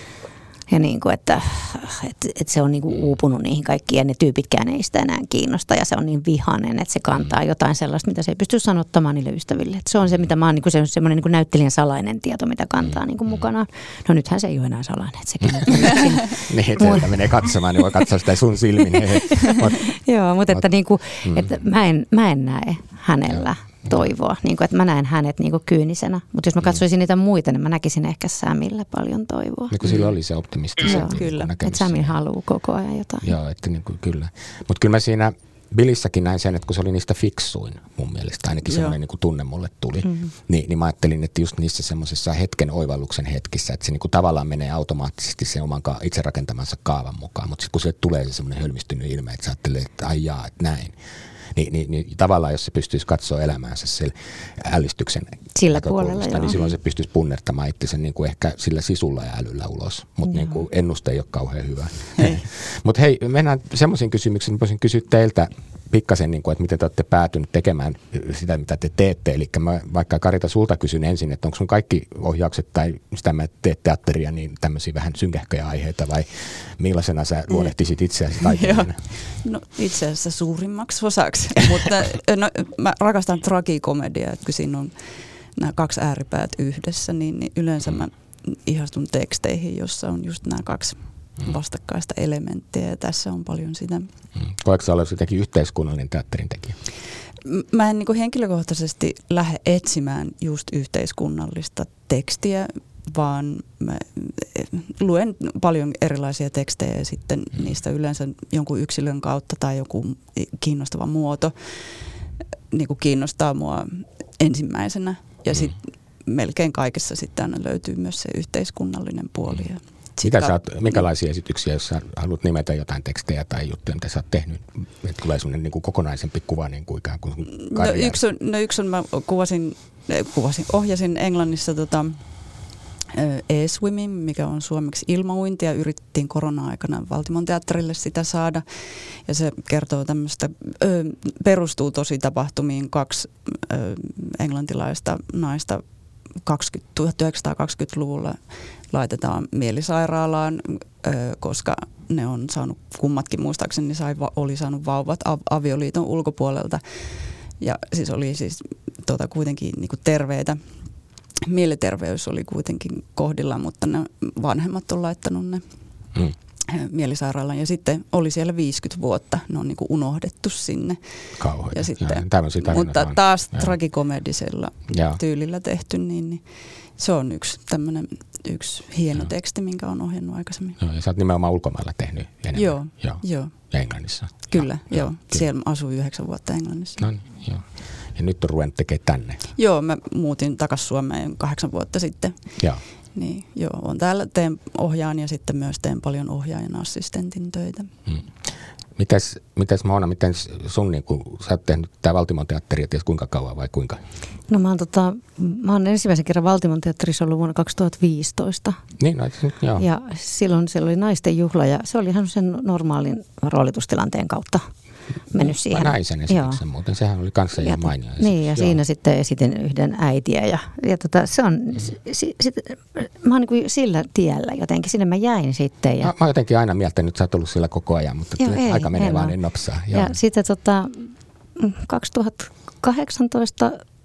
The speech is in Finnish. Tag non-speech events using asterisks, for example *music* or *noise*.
ja niin kuin, että, että, että se on niin kuin uupunut niihin kaikkiin ja ne tyypitkään ei sitä enää kiinnosta ja se on niin vihanen, että se kantaa jotain sellaista, mitä se ei pysty sanottamaan niille ystäville. Että se on se, mitä mä oon niin kuin se, semmoinen niin kuin näyttelijän salainen tieto, mitä kantaa niin kuin mm. mukanaan. No nythän se ei ole enää salainen, että sekin *laughs* Niin, että menee katsomaan, niin voi katsoa sitä sun silmin. *laughs* Joo, mutta että, niin kuin, mm. että mä, en, mä en näe hänellä toivoa. Niin kuin, että mä näen hänet niin kuin kyynisenä. Mutta jos mä mm. katsoisin niitä muita, niin mä näkisin ehkä Samille paljon toivoa. Niin kuin sillä oli se optimistisen Joo, kyllä. Että Sami haluaa koko ajan jotain. Joo, että niin kuin, kyllä. Mutta kyllä mä siinä Billissäkin näin sen, että kun se oli niistä fiksuin mun mielestä, ainakin semmoinen niin tunne mulle tuli, mm-hmm. niin, niin mä ajattelin, että just niissä semmoisessa hetken oivalluksen hetkissä, että se niin kuin tavallaan menee automaattisesti sen oman ka- itse rakentamansa kaavan mukaan, mutta sitten kun se tulee se semmoinen hölmistynyt ilme, että sä ajattelee, että ai jaa, että näin, niin, niin, niin tavallaan jos se pystyisi katsoa elämäänsä sillä ällistyksen sillä puolella, niin joo. silloin se pystyisi punnertamaan itsensä niin kuin ehkä sillä sisulla ja älyllä ulos. Mutta niin kuin ennuste ei ole kauhean hyvä. *laughs* Mutta hei, mennään semmoisiin kysymyksiin, voisin kysyä teiltä pikkasen, niin kuin, että miten te olette päätynyt tekemään sitä, mitä te teette. Eli mä vaikka Karita sulta kysyn ensin, että onko sun kaikki ohjaukset tai sitä mä teet teatteria, niin tämmöisiä vähän synkähköjä aiheita vai millaisena sä luonnehtisit itseäsi taiteilijana? No itse asiassa suurimmaksi osaksi, *laughs* mutta no, mä rakastan tragikomediaa, että kun siinä on nämä kaksi ääripäät yhdessä, niin, niin yleensä mä ihastun teksteihin, jossa on just nämä kaksi mm. Vastakkaista elementtiä ja tässä on paljon sitä. Mm. Koetko sä olevan jotenkin yhteiskunnallinen teatterin tekijä? Mä en niin henkilökohtaisesti lähde etsimään just yhteiskunnallista tekstiä, vaan mä eh, luen paljon erilaisia tekstejä ja sitten mm. niistä yleensä jonkun yksilön kautta tai joku kiinnostava muoto niin kuin kiinnostaa mua ensimmäisenä. Ja mm. sitten melkein kaikessa sitten aina löytyy myös se yhteiskunnallinen puoli. Mm. Mitä sä oot, minkälaisia esityksiä, jos sä haluat nimetä jotain tekstejä tai juttuja, mitä sä oot tehnyt, että tulee sellainen niin kuin kokonaisempi kuva niin kuin ikään kuin no yksi, on, no yksi on, mä kuvasin, kuvasin ohjasin Englannissa tota, e-swimming, mikä on suomeksi ilmauinti ja yritettiin korona-aikana Valtimon teatterille sitä saada. Ja se kertoo tämmöistä, perustuu tosi tapahtumiin kaksi ö, englantilaista naista 20, 1920-luvulla laitetaan mielisairaalaan, koska ne on saanut kummatkin muistaakseni sai, oli saanut vauvat avioliiton ulkopuolelta. Ja siis oli siis tota, kuitenkin niin kuin terveitä. Mieliterveys oli kuitenkin kohdilla, mutta ne vanhemmat on laittanut ne mm. mielisairaalaan. Ja sitten oli siellä 50 vuotta, ne on niin kuin unohdettu sinne. Kauheita. Ja sitten, ja, mutta taas tragikomedisella tyylillä tehty, niin, niin se on yksi tämmöinen yksi hieno joo. teksti, minkä on ohjannut aikaisemmin. Joo, ja sä oot nimenomaan ulkomailla tehnyt enemmän. Joo, joo. joo. Ja Englannissa. Kyllä, joo. joo. joo. Siellä asuin yhdeksän vuotta Englannissa. No niin, joo. Ja nyt on ruvennut tekemään tänne. Joo, mä muutin takaisin Suomeen kahdeksan vuotta sitten. Joo. Niin, joo, on täällä, teen ohjaan ja sitten myös teen paljon ohjaajan assistentin töitä. Hmm. Mitäs, mitäs Moona, miten sun, niin kun, sä oot tehnyt tämä Valtimon teatteri, ties kuinka kauan vai kuinka? No mä oon, tota, mä oon ensimmäisen kerran Valtimon teatterissa ollut vuonna 2015. Niin, no, joo. Ja silloin siellä oli naisten juhla ja se oli ihan sen normaalin roolitustilanteen kautta mennyt siihen. Mä näin sen esityksen Joo. muuten, sehän oli kanssa ihan mainio esitys. Niin, ja Joo. siinä sitten esitin yhden äitiä ja, ja tota, se on, mm. si, si, mä oon niin sillä tiellä jotenkin, sinne mä jäin sitten. Ja... Mä, mä oon jotenkin aina mieltänyt, että sä oot ollut siellä koko ajan, mutta Joo, ei, aika menee vaan niin nopsaa. Joo. Ja sitten tota, 2018